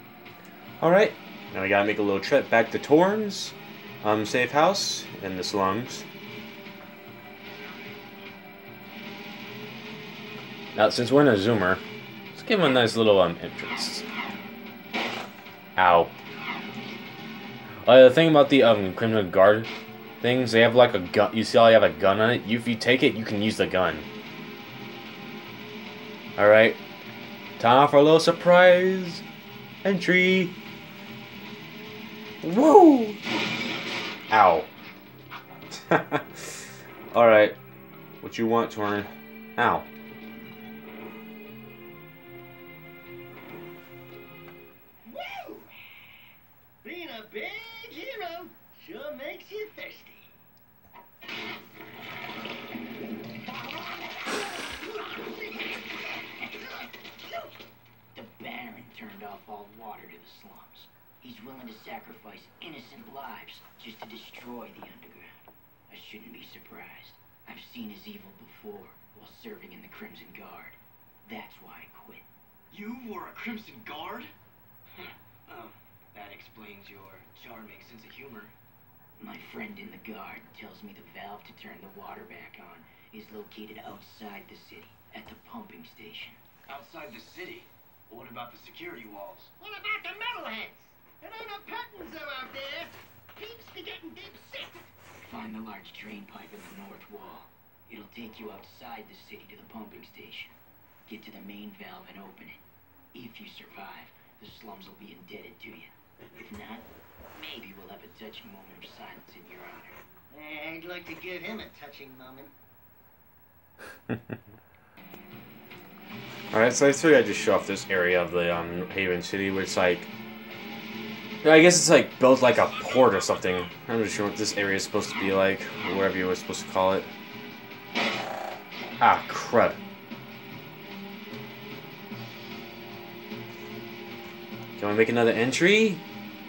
Alright, now we gotta make a little trip back to Torn's um, safe house in the slums. Now, since we're in a zoomer, let's give him a nice little um, entrance. Ow. Uh, the thing about the um, Crimson Guard things, they have like a gun. You see how they have a gun on it? If you take it, you can use the gun. Alright. Time for a little surprise entry. Woo! Ow. Alright. What you want, Torn? Ow. Woo! Being a big hero sure makes you thirsty. The Baron turned off all water to the slums. He's willing to sacrifice innocent lives just to destroy the underground. I shouldn't be surprised. I've seen his evil before while serving in the Crimson Guard. That's why I quit. You were a Crimson Guard? oh, that explains your charming sense of humor. My friend in the guard tells me the valve to turn the water back on is located outside the city, at the pumping station. Outside the city. What about the security walls? What about the metalheads? There ain't no patterns though out there. Keeps me getting deep sick. Find the large drain pipe in the north wall. It'll take you outside the city to the pumping station. Get to the main valve and open it. If you survive, the slums will be indebted to you. If not, maybe we'll have a touching moment of silence in your honor. I'd like to give him a touching moment. Alright, so I figured I'd just show off this area of the um, Haven City, where it's like. I guess it's like built like a port or something. I'm not sure what this area is supposed to be like, or whatever you were supposed to call it. Ah, crud. Can we make another entry?